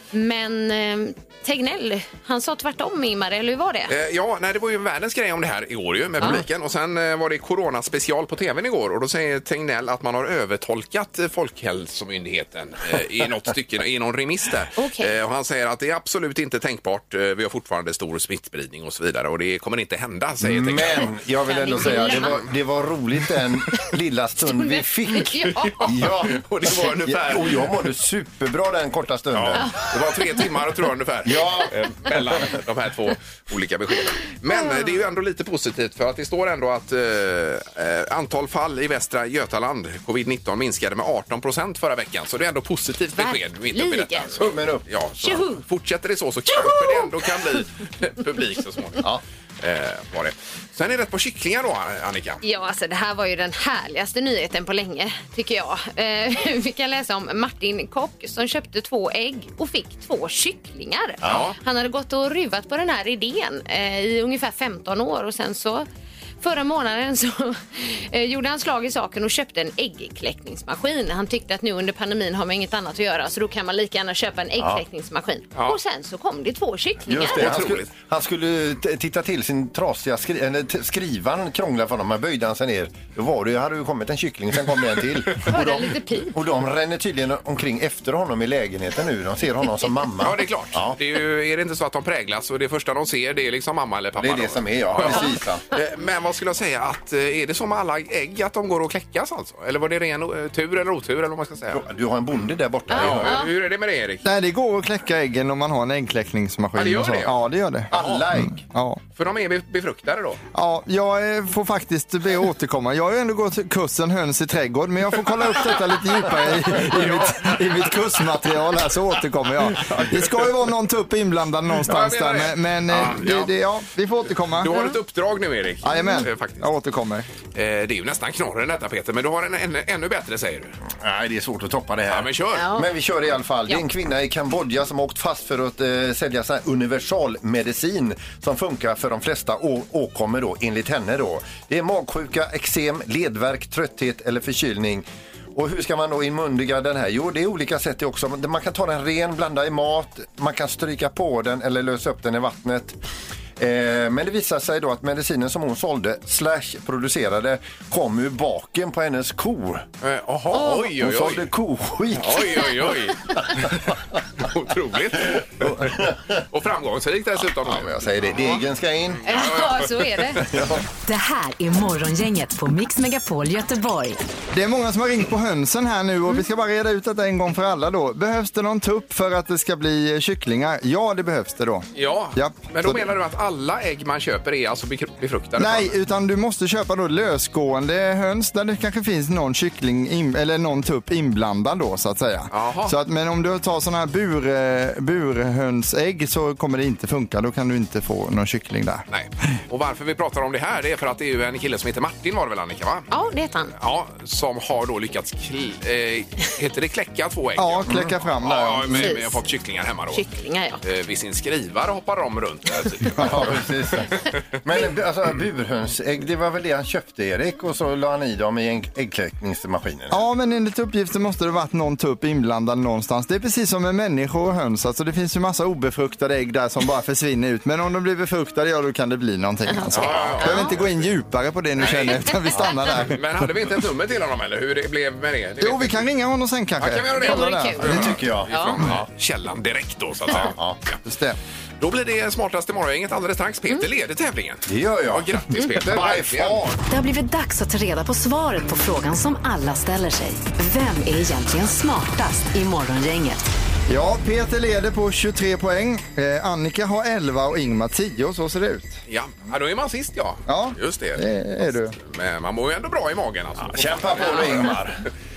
Men eh, Tegnell, han sa tvärtom Ingmar, eller hur var det? Eh, Ja, nej, det var ju världens grej om det här i år ju med publiken. Och sen eh, var det coronaspecial på tvn igår och då säger Tegnell att man har övertolkat eh, Folkhälsomyndigheten eh, i något stycke, i någon remiss där. Okej. Eh, Och han säger att det är absolut inte tänkbart. eh, Vi har fortfarande stor smittspridning och så vidare och det kommer inte hända, säger Tegnell. Mm. Men jag vill Kan ändå vi säga det skylla? var, det var roligt den lilla stund vi fick. Ja. Ja, Och det var ungefär- Och jag mådde superbra den korta stunden. Ja, det var tre timmar tror jag ungefär Ja. eh, mellan de här två olika beskeden. Men eh, det Ah. är ju ändå lite positivt för att det står ändå att eh, eh, antal fall i Västra Götaland, covid-19, minskade med 18 procent förra veckan. Så det är ändå positivt besked mitt uppe i detta. Verkligen. Så, Tummen upp. ja, så Tjoho! fortsätter det så så kanske det ändå kan bli publik så småningom. Ja. Eh, var det. Sen är det ett par kycklingar då, Annika. Ja, alltså det här var ju den härligaste nyheten på länge, tycker jag. Eh, vi kan läsa om Martin Kock som köpte två ägg och fick två kycklingar. Ja. Han hade gått och ruvat på den här idén eh, i ungefär 15 år och sen så Förra månaden så eh, gjorde han slag i saken och köpte en äggkläckningsmaskin. Han tyckte att nu under pandemin har man inget annat att göra så då kan man lika gärna köpa en äggkläckningsmaskin. Ja. Och sen så kom det två kycklingar. eh, Just det, han skulle, Otroligt. han skulle t- titta till sin trasiga skri eller t- skrivaren krånglade för honom. Men böjde han sig ner, då var det, ju- hade det ju kommit en kyckling, sen kom det en till. Och en liten pip. och de ränner tydligen omkring efter honom i lägenheten nu. De ser honom som mamma. Ja, det är klart. Ja. Det är, ju, är det inte så att de präglas och det första de ser det är liksom mamma eller pappa? Det är det då? som är, ja. Precis, ja. Eh, Men vad skulle jag säga att eh, är det som med alla ägg att de går att kläckas alltså? Eller var det ren eh, tur eller otur eller vad man ska säga? Du har en bonde där borta. Ja, Hur är det med det Erik? Nej, det går att kläcka äggen om man har en äggkläckningsmaskin. Ja, det gör och så. det. Ja, det gör det. Mm. Alla ägg. Ja. För de är be- befruktade då? Ja, jag eh, får faktiskt be att återkomma. Jag har ju ändå gått kursen höns i trädgård, men jag får kolla upp detta lite djupare i, ben, i, mitt, i mitt kursmaterial här så återkommer jag. Det ska ju vara någon tupp inblandad någonstans Ja, jag där, menar det. men, men eh, Ja, ja. det, det, ja, vi får Du har återkomma. ett uppdrag nu Erik. Jajamän, Eh, Faktiskt. Eh, jag återkommer. Det är ju nästan knorren detta Peter, men du har en ännu, ännu bättre säger du. Nej, det är svårt att toppa det här. Ja men kör! Ja. Men vi kör i alla fall. Det är en kvinna i Kambodja som har åkt fast för att eh, sälja sån här universalmedicin som funkar för de flesta å- åkommor då, enligt henne då. Det är magsjuka, eksem, ledvärk, trötthet eller förkylning. Och hur ska man då inmundiga den här? Jo, det är olika sätt det också. Man kan ta den ren, blanda i mat, man kan stryka på den eller lösa upp den i vattnet. Eh, men det visar sig då att medicinen som hon sålde, slash producerade, kom ur baken på hennes ko. Eh, Jaha, oj Hon oj sålde oj. koskit. Oj, oj, oj. Otroligt. Och framgångsrikt dessutom. Ja, men jag säger det. Degen ska in. Ja, så är det. Det här är Morgongänget på Mix Megapol Göteborg. Det är många som har ringt på hönsen här nu och vi ska bara reda ut detta en gång för alla då. Behövs det någon tupp för att det ska bli eh, kycklingar? Ja, det behövs det då. Ja, Ja, men då så- menar du att alla ägg man köper är alltså be- befruktade? Nej, utan du måste köpa då lösgående höns där det kanske finns någon kyckling in, eller någon tupp inblandad då så att säga. Jaha. Så att, men om du tar sådana här bur, eh, burhönsägg så kommer det inte funka. Då kan du inte få någon kyckling där. Nej. Och varför vi pratar om det här det är för att det är ju en kille som heter Martin var det väl Annika? Va? Ja, det heter han. Ja, som har då lyckats kl- eh, heter det kläcka två ägg. Ja, kläcka fram där. Ja, ja, men Precis. men jag har fått kycklingar hemma då. Kycklingar, ja. Eh, vid sin skrivare hoppar de runt. där, typ. Ja, precis. Men alltså, burhönsägg, det var väl det han köpte, Erik, och så la han i dem i ägg- äggkläckningsmaskinen. Ja, men enligt uppgifter måste det varit någon tupp inblandad någonstans. Det är precis som med människor och höns. Alltså, det finns ju massa obefruktade ägg där som bara försvinner ut. Men om de blir befruktade, ja då kan det bli någonting. Alltså. Behöver inte gå in djupare på det nu känner jag, utan vi stannar där. men hade vi inte ett nummer till honom eller hur det blev med det? det Jo, vet vi kan ringa honom sen kanske. Ja, kan vi göra det? Det Kolla vore där. kul. Det tycker jag. vi Från eh, källan direkt då så att säga. Ja. Just det. Då blir det smartaste morgongänget alldeles strax. Peter leder tävlingen. Mm. Det gör jag. Mm. Ja, grattis Peter. By Verkligen. far. Mm. Det har blivit dags att ta reda på svaret på frågan som alla ställer sig. Vem är egentligen smartast i Morgongänget? Ja, Peter leder på 23 poäng. Eh, Annika har 11 och Ingmar 10. Så ser det ut. Ja. ja, då är man sist ja. Ja. Just det. Det är du. Men man mår ju ändå bra i magen alltså. Kämpa på nu, Ingmar.